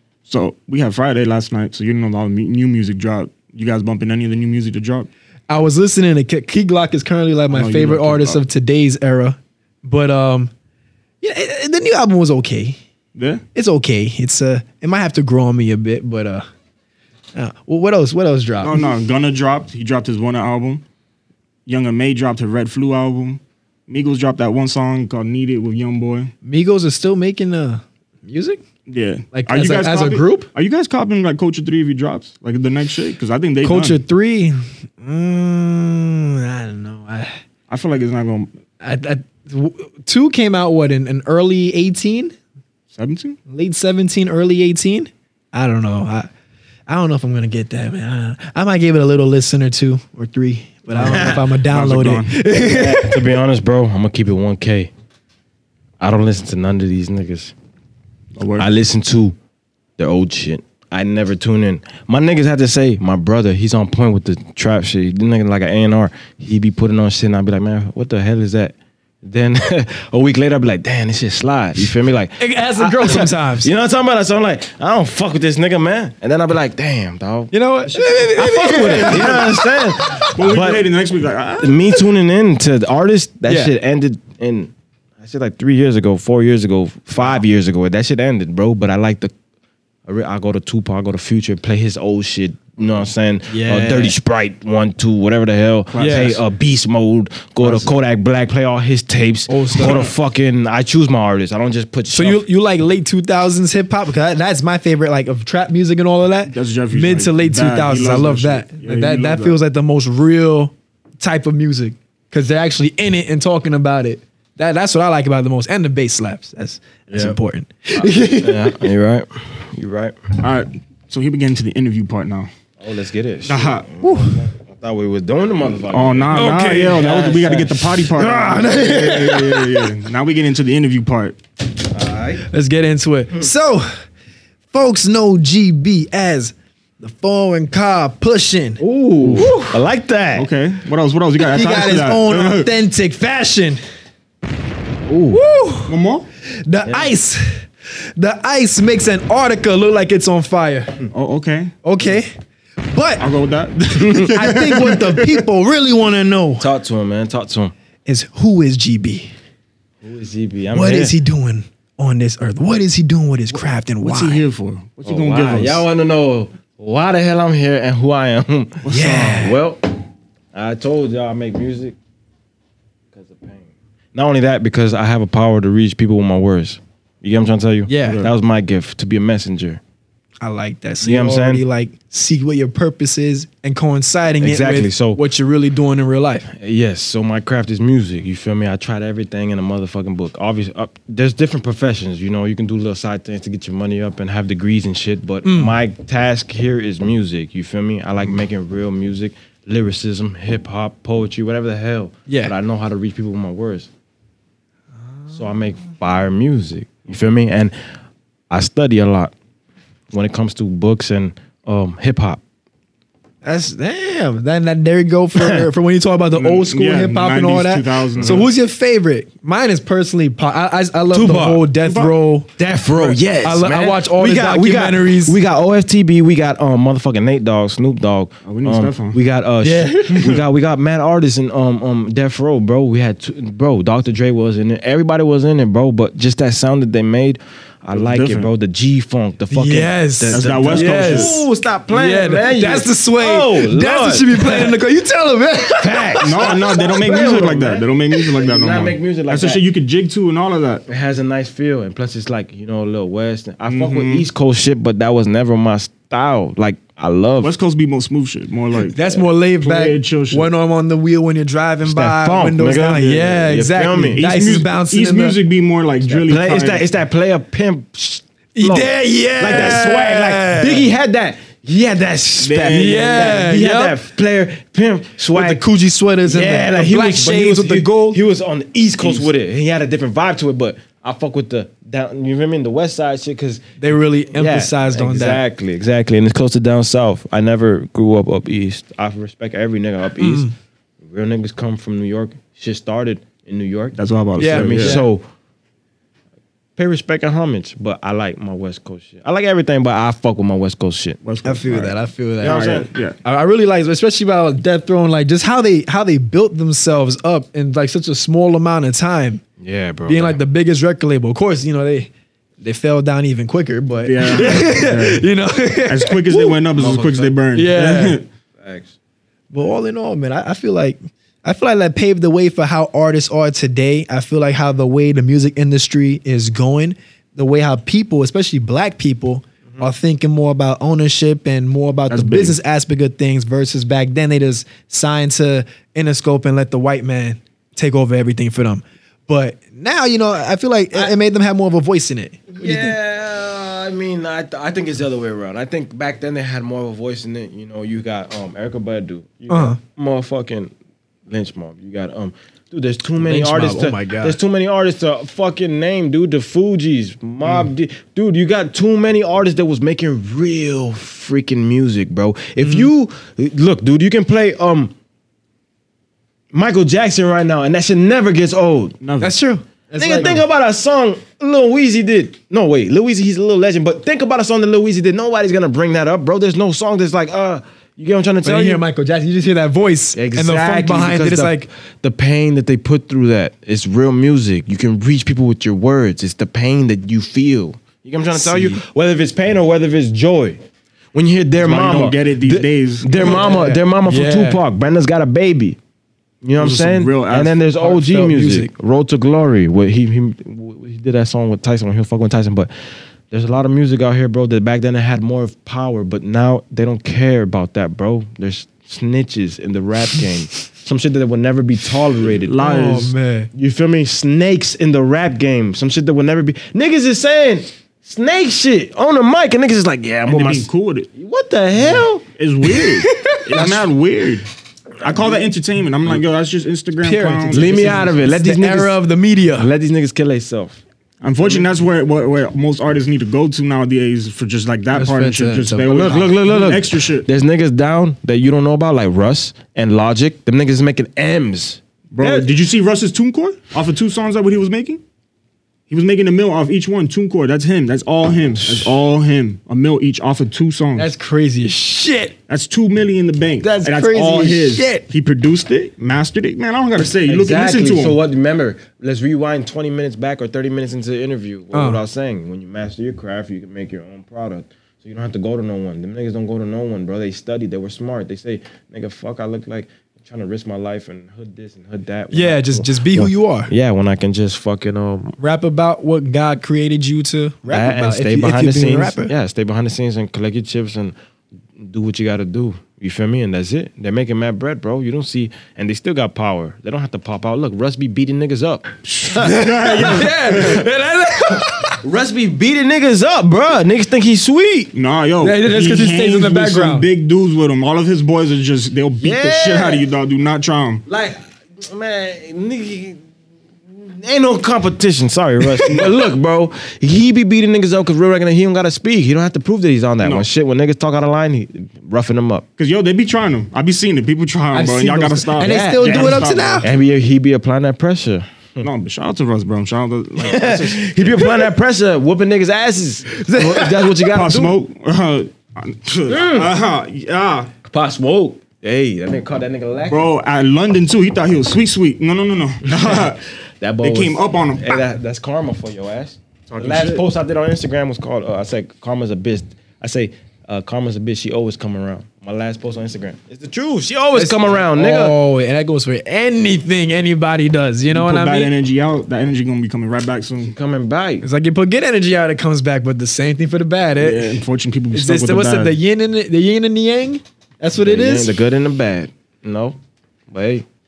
So we had Friday last night, so you didn't know all the mu- new music dropped. You guys bumping any of the new music to drop? I was listening to K- Key Glock is currently like know my you favorite love Kid artist Glock. of today's era, but um, yeah, it- it- the new album was okay. Yeah. It's okay. It's uh, it might have to grow on me a bit, but uh, uh well, what else? What else dropped? Oh no, Gunna dropped. He dropped his one album. Young and May dropped her Red Flu album. Migos dropped that one song called "Need It" with Young Boy. Migos are still making uh music. Yeah. Like, as a- as a copying- group? Are you guys copying like Culture Three if he drops like the next shit? Because I think they Culture done. three. Mm, I don't know. I, I feel like it's not going I, I w- two came out what in, in early eighteen, seventeen. late seventeen, early eighteen. I don't know. I I don't know if I'm gonna get that man. I, I might give it a little listen or two or three, but I don't know if I'm gonna download it. to be honest, bro, I'm gonna keep it 1K. I don't listen to none of these niggas. Oh, I listen to the old shit. I never tune in. My niggas had to say, my brother, he's on point with the trap shit. This nigga like an A&R. He be putting on shit and I'd be like, man, what the hell is that? Then a week later, I'd be like, damn, this shit slide. You feel me? Like, It has to grow sometimes. you know what I'm talking about? So I'm like, I don't fuck with this nigga, man. And then I'd be like, damn, dog. You know what? I fuck with it. You know what I'm saying? Well, we But- played it next week. Like, ah. me tuning in to the artist, that Yeah. shit ended in I said like three years ago, four years ago, five years ago. That shit ended, bro. But I like the I re- I go to Tupac, I go to Future, play his old shit. You know what I'm saying? Yeah. Uh, Dirty Sprite one two, whatever the hell. Yes. Play uh, Beast Mode. Go to Kodak Black, play all his tapes. Old stuff. Go to fucking. I choose my artist. I don't just put. So you you like late two thousands hip hop because that- that's my favorite like of trap music and all of that. That's Jeffrey's mid like to late two bag. He thousands. I loves love that that. shit. Like, Yeah, That, he that loves that. feels like the most real type of music because they're actually in it and talking about it. That that's what I like about it the most and the bass slaps. That's that's Yeah. important. yeah, you're right. You're right. All right. So here we get into the interview part now. Oh, let's get it. Shit. Ah, I thought we were doing the motherfucker. Oh nah, Okay. nah, yo, that was, we got to get the potty part. yeah, yeah, yeah, yeah, yeah. Now we get into the interview part. Let's get into Hmm. it. So, folks know GB as the foreign car pushing. Ooh, I like that. Okay, what else? What else? You got? He Time got for his that. own authentic fashion. Ooh. Woo! One more? The ice. The ice makes Antarctica look like it's on fire. Oh, okay. Okay. I'll But go with that. I think what the people really want to know Talk to him, man. Talk to him. is who is GB? Who is GB? I'm What here. is he doing on this earth? What is he doing with his craft and What's why? he here for? What you Oh, gonna wow. give us? Y'all want to know why the hell I'm here and who I am? Yeah. well, I told y'all I make music because of pain. Not only that, because I have a power to reach people with my words. You get what I'm trying to tell you? Yeah. That was my gift to be a messenger. I like that. So You you, know what I'm saying? already like see what your purpose is and coinciding Exactly, it with so- what you're really doing in real life. Yes, so my craft is music. You feel me? I tried everything in a motherfucking book. Obviously, uh, there's different professions. You know, you can do little side things to get your money up and have degrees and shit. But my task here is music. You feel me? I like making real music, lyricism, hip hop, poetry, whatever the hell. Yeah. But I know how to reach people with my words. So I make fire music. You feel me? And I study a lot when it comes to books and um, hip hop. That's damn. Then that, there you go for for when you talk about the Mm, old school Yeah, hip hop and all 90s, that. 2000s. So who's your favorite? Mine is personally Pac. I, I, I love the Tupac. whole Death Tupac. Row. Death Row, Oh, yes. I lo- I man. watch all his documentaries. We got, we got OFTB. We got um motherfucking Nate Dogg, Snoop Dogg. Oh, we need um, Stephon. We got uh, Yeah. sh- we got we got mad artists and um um Death Row, bro. We had two, bro, Dr. Dre was in it. Everybody was in it, bro. But just that sound that they made, I like it, different. bro. The G funk, the fucking Yes. the- That's the- that West the- Coast shit. Ooh, stop playing, yeah, man. You- that's the sway. Oh, that's Lord. what should be playing in the car. You tell him, man. Facts. No, no, they don't make music like that. They don't make music like that no Not more. make music like That's that. the shit you can jig to and all of that. it has a nice feel, and plus it's like you know a little West. I fuck with Mm-hmm. East Coast shit, but that was never my style. Like I love West Coast be more smooth shit, more like That's more laid back. Play it, chill shit. One arm on the wheel when you're driving by. that funk, windows nigga. down. Yeah, Yeah, you feel me? exactly. East Dice is music, bouncing. East in the- music be more like drilly. Play- it's kind. that it's that player pimp. sh- He flow. did, yeah. Like that swag. Like Biggie had that. He had that spec. Yeah, he yup. had that player pimp with the swag. Coogee sweaters yeah, and the, like the he black was, but shades he was with the he- gold. He was on the East Coast with it. He had a different vibe to it, but I fuck with the down. You remember in the West Side shit because they really emphasized on that. Exactly, exactly. And it's close to down south. I never grew up up east. I respect every nigga up Mm. east. Real niggas come from New York. Shit started in New York. That's what I'm about to Yeah, I say. mean, yeah. so pay respect and homage, but I like my West Coast shit. I like everything, but I fuck with my West Coast shit. West I Coast. feel All that. right. I feel that. You know what Yeah. I'm saying? Yeah. I, I really like, especially about Death Throne, like just how they how they built themselves up in like such a small amount of time, Yeah, bro. being like the biggest record label. Of course, you know they they fell down even quicker, but Yeah. Yeah. you know. As quick as they went up is as quick as they burned. Yeah. Facts. but all in all, man, I, I feel like I feel like that paved the way for how artists are today. I feel like how the way the music industry is going, the way how people, especially black people, are thinking more about ownership and more about Mm-hmm. That's the big. business aspect of things versus back then they just signed to Interscope and let the white man take over everything for them. But now, you know, I feel like it- it made them have more of a voice in it. Yeah, I mean, I, th- I think it's the other way around. I think back then they had more of a voice in it. You know, you got um Erica Badu, you Uh-huh. got motherfucking Lynch Mob. You got um, dude. There's too many Lynch Mob, artists. to- oh my God. There's too many artists to fucking name, dude. The Fugees, Mob, Mm. D- dude. You got too many artists that was making real freaking music, bro. If Mm-hmm. you look, dude, you can play um. Michael Jackson right now, and that shit never gets old. Nothing. That's true. It's Nigga, like- think about a song Lil Weezy did. No, wait, Lil Weezy, he's a little legend, but think about a song that Lil Weezy did. Nobody's gonna bring that up, bro. There's no song that's like, uh, you get what I'm trying to When tell you you? hear Michael Jackson, you just hear that voice and the funk behind because it. It's the- like the pain that they put through that. It's real music. You can reach people with your words. It's the pain that you feel. You get what I'm trying to tell you? Whether if it's pain or whether if it's joy. When you hear their why you mama, don't get it these th- days. Their mama, their mama from Yeah. Tupac. Brenda's got a baby. You know what I'm Those are some saying? real ass and then there's OG heartfelt music, music. Road to Glory. What he he he did that song with Tyson when he was fucking with Tyson. But there's a lot of music out here, bro. That back then it had more of power, but now they don't care about that, bro. There's snitches in the rap game. Some shit that would never be tolerated. Liars. Oh, man. You feel me? Snakes in the rap game. Some shit that would never be. Niggas is saying snake shit on the mic, and niggas is like, yeah, I'm And with they my. being cool with it. What the hell? It's weird. it's not weird. I call that entertainment. I'm like, yo, that's just Instagram. Pure clowns. entertainment. Leave me out of it. Let It's these the niggas. era of the media. let these niggas kill themselves. Unfortunately, that's where, where where most artists need to go to nowadays for just like that That's part of fantastic. shit. Just Look, they Look, always look, look, look, do look. Extra shit. There's niggas down that you don't know about, like Russ and Logic. Them niggas is making M's. Bro, Yeah. did you see Russ's TuneCore? Off of two songs that what he was making? He was making a mill off each one. TuneCore, that's him. That's all him. That's all him. A mill each off of two songs. That's, That's crazy as shit. two million in the bank. That's And crazy as shit. He produced it, mastered it. Man, I don't gotta say. You look and listen to him. So what? Remember, let's rewind 20 minutes back or 30 minutes into the interview. What, Uh. what I was saying. When you master your craft, you can make your own product. So you don't have to go to no one. Them niggas don't go to no one, bro. They studied. They were smart. They say, nigga, fuck. I look like I'm trying to risk my life and hood this and hood that. Yeah, just just be who you are. Yeah, when I can just fucking um Rap about what God created you to rap that about. and if stay you- if behind you're the being a scenes. rapper. Yeah, stay behind the scenes and collect your chips and do what you got to do. You feel me? And that's it. They're making mad bread, bro. You don't see, and they still got power. They don't have to pop out. Look, Russ be beating niggas up. Russ be beating niggas up, bro. Niggas think he's sweet. Nah, yo. Yeah, that's 'cause he stays hangs in the with some background. Big dudes with him. All of his boys are just they'll beat the Yeah. shit out of you, dog. Do not try him. Like, man, nigga. Ain't no competition. Sorry, Russ. but look, bro, he be beating niggas up because real regular, he don't gotta speak. He don't have to prove that he's on that No. one. Shit, when niggas talk out of line, he roughing them up. Cause yo, they be trying him. I be seeing it. People try him, I've bro. And seen y'all those- gotta stop. and they Yeah, still you do gotta it up stop to now? And he, he be applying that pressure. No, but shout out to Russ, bro. Shout out to like, that's just- He be applying that pressure, whooping niggas' asses. Well, if that's what you got Pop to do. Smoke. Uh, Mm. uh, yeah, Pop smoke. Hey, that nigga caught that nigga lack. bro. At London too, he thought he was sweet, sweet. No, no, no, no. That they came up on him. Hey, that, that's karma for your ass. The Talking last shit. post I did on Instagram was called. Uh, I said karma's a bitch. I say uh, karma's a bitch. She always come around. My last post on Instagram. It's the truth. She always come around, nigga. Oh, and that goes for anything anybody does. You know Put what that I mean? energy out. That energy gonna be coming right back soon. Coming back. It's like you put good energy out, it comes back. But the same thing for the bad. Yeah, It, unfortunately, people be Is stuck this with the, what's it? the The bad. yin and the, the yin and the yang. That's what it Yeah, is. The good and the bad. No, but hey.